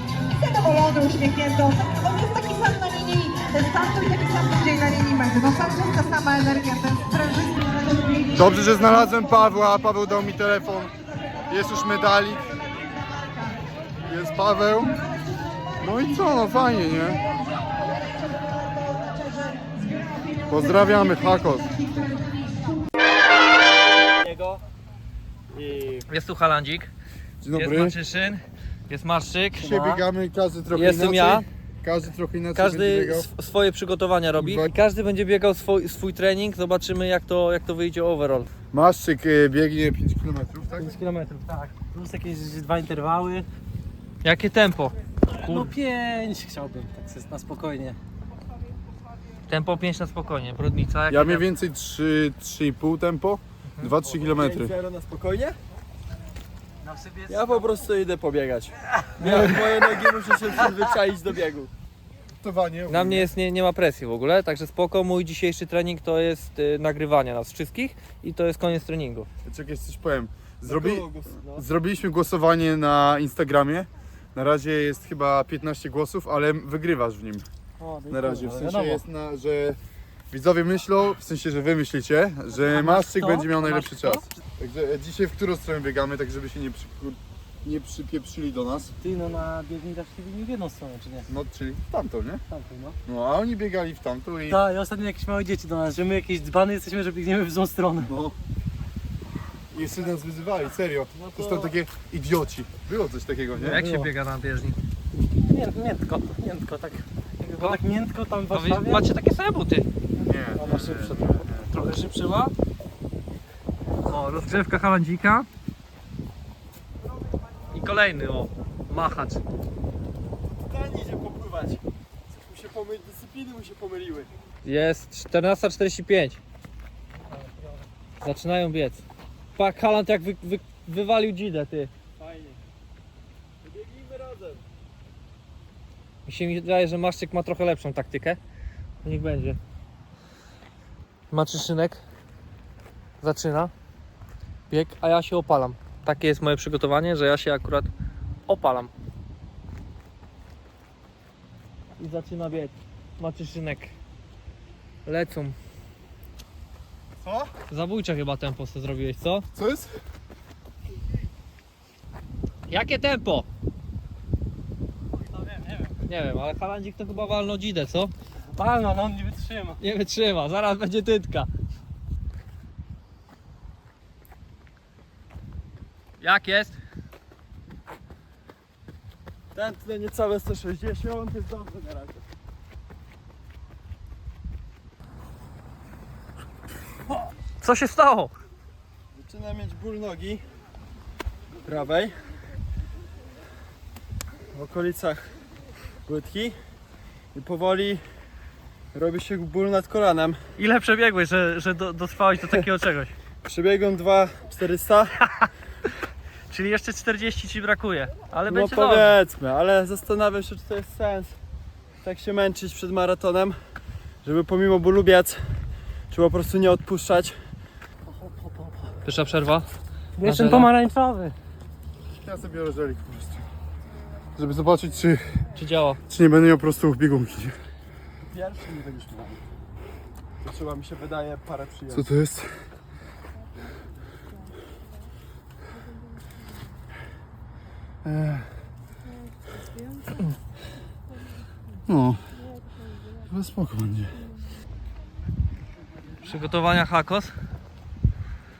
Zadowolony, uśmiechnięty. On on jest taki sam na linii startu i taki sam będzie na linii mety. No cały czas ta sama energia, ten sprężysty. Dobrze, że znalazłem Pawła, Paweł dał mi telefon. Jest już medalik. Jest Paweł. No i co, no fajnie, nie? Pozdrawiamy, Hakos. i Jest tu Halandzik, Dzień jest dobry. Maczyszyn, jest Marszczyk. Dzisiaj biegamy, każdy trochę Jestem inaczej. ja. Każdy trochę inaczej będzie Każdy biegał. sw- swoje przygotowania robi. I każdy będzie biegał swój, swój trening. Zobaczymy jak to, jak to wyjdzie overall. Maszczyk y, biegnie 5 km, tak? 5 km, tak. Plus jakieś dwa interwały. Jakie tempo? No 5 chciałbym, tak jest na spokojnie. Tempo 5 na spokojnie. Brodnica. jakie Ja mniej więcej 3, 3,5 tempo, 2-3 km. Zero na spokojnie? Na Ja po prostu idę pobiegać. Moje, moje nogi muszę się przyzwyczaić do biegu. Na mnie jest, nie, nie ma presji w ogóle, także spoko. Mój dzisiejszy trening to jest y, nagrywanie nas wszystkich i to jest koniec treningu. Czekaj, coś powiem. Zrobi... No. Zrobiliśmy głosowanie na Instagramie. Na razie jest chyba 15 głosów, ale wygrywasz w nim. Na razie. W sensie wiadomo. jest, na, że widzowie myślą, w sensie, że wy myślicie, że Maszczyk będzie miał najlepszy czas. Także e, dzisiaj w którą stronę biegamy, tak żeby się nie, przy, nie przypieprzyli do nas. Ty no na biegni zawsze biegnie w jedną stronę, czy nie? No, czyli w tamtą, nie? Tamtą, no. No, a oni biegali w tamtą i... Tak, i ostatnio jakieś małe dzieci do nas, że my jakieś dzbany jesteśmy, że biegniemy w złą stronę. No. I jeszcze nas wyzywali, serio. No To są takie idioci. Było coś takiego, nie? Jak się biega na bieżni? Mię, miętko, miętko, tak. Jakby tak miętko tam w To wy Warszawie. macie takie same buty. Nie. Ona szybsza. Trochę szybszy ma. O, rozgrzewka Halandzika. I kolejny, o, machacz. Ten idzie popływać. Coś mu się pomyli, dyscypliny mu się pomyliły. Jest 14.45. Zaczynają biec. Pak Haland jak wy, wy, wywalił dzidę, ty. Mi się wydaje, że Maszczyk ma trochę lepszą taktykę. Niech będzie. Maczyszynek zaczyna bieg, a ja się opalam. Takie jest moje przygotowanie, że ja się akurat opalam. I zaczyna bieg. Maczyszynek. Lecą. Co? Zabójcze chyba tempo sobie zrobiłeś, co? Co jest? Jakie tempo? Nie wiem. Ale Halandzik to chyba walno dzidę, co? Palno, no on nie wytrzyma. Nie wytrzyma, zaraz będzie tytka. Jak jest? Tętne niecałe 160 jest dobrze na razie. Co się stało? Zaczynam mieć ból nogi prawej w okolicach łydki i powoli robi się ból nad kolanem. Ile przebiegłeś, że, że do, dotrwałeś do takiego czegoś? Przebiegłem 2,400, Czyli jeszcze 40 ci brakuje, ale no będzie dobrze. powiedzmy, ale zastanawiam się czy to jest sens tak się męczyć przed maratonem, żeby pomimo bólu biec, czy po prostu nie odpuszczać. Pierwsza przerwa. Ten pomarańczowy. Ja sobie biorę żelik po prostu. Żeby zobaczyć, czy, Czy działa? czy nie będę miał po prostu biegunki. nie? Pierwszy nie będziesz miał. To trzeba mi się wydaje parę Co przyjemnych. to jest? Eee. No. Chyba spoko będzie. Przygotowania Hakos.